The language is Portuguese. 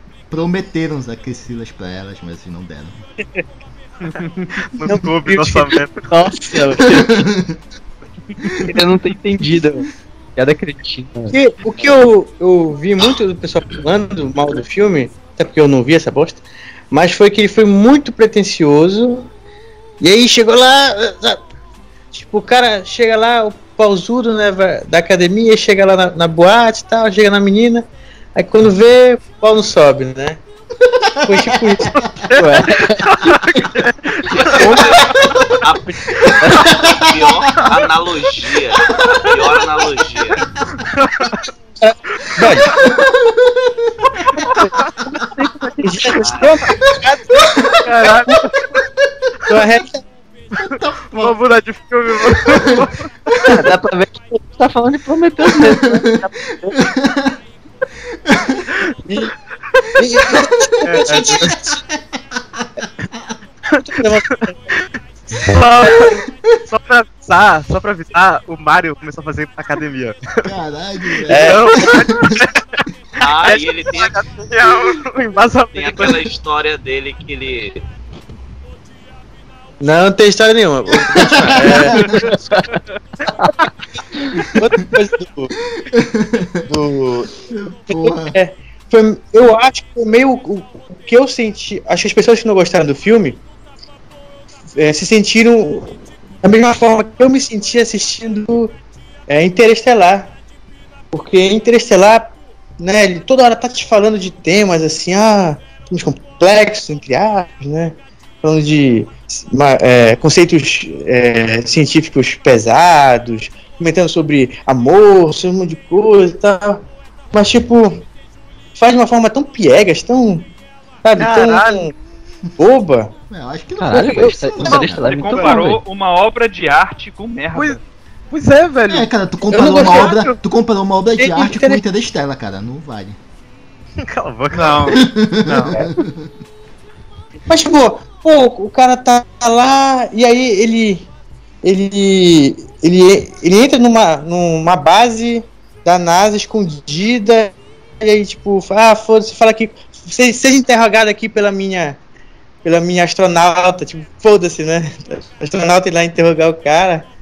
Prometeram os aquecidas pra elas, mas não deram. No clube, no orçamento. Nossa, Eu não tenho entendido. Piada cretina. o que, o que eu, eu vi muito do pessoal falando mal do filme, até porque eu não vi essa bosta, mas foi que ele foi muito pretencioso. E aí chegou lá. ah, ah, Tipo, o cara chega lá, o pausudo, né, vai- da academia, chega lá na, na boate e tal, chega na menina, aí quando vê, o pau não sobe, né? Foi tipo isso. A pi- pior analogia. Pior analogia. Caralho, Correto. vou mudar de filme, mano. Dá pra ver que você tá falando de Prometheus mesmo. né? Só, só pra avisar, só pra avisar, o Mario começou a fazer academia. Caralho, velho. É, Então, Ah, e ele tem, a- é um tem embasamento. aquela história dele que ele. Não, não tem história nenhuma. É. Outra coisa do. do- Porra. é, foi- eu acho que foi meio. O, o que eu senti. Acho que as pessoas que não gostaram do filme é, se sentiram da mesma forma que eu me senti assistindo é, Interestelar. Porque Interestelar, né, ele toda hora tá te falando de temas assim, ah, temas complexos, entre aspas, né? Falando de ma- é, conceitos é, científicos pesados, comentando sobre amor, sobre um monte de coisa e tal. Mas, tipo, faz de uma forma tão piegas, tão. Sabe, Caralho. tão boba. Não, eu acho que não. Caralho, foi. velho, você Não. deixa lá Ele é muito bom, comparou velho. uma obra de arte com merda. Pois, pois é, velho. É, cara, tu Eu comparou não uma gostei obra, tu comparou uma obra de Ele arte com inter- Interestela, cara, não vale. Cala a boca. Não, não. Mas, tipo, pô, o cara tá lá e aí ele. Ele. Ele, ele entra numa, numa base da NASA escondida. E aí, tipo, fa- ah, foda-se, fala aqui. se- Seja interrogado aqui pela minha. Pela minha astronauta, tipo, foda-se, né? A astronauta ir lá interrogar o cara.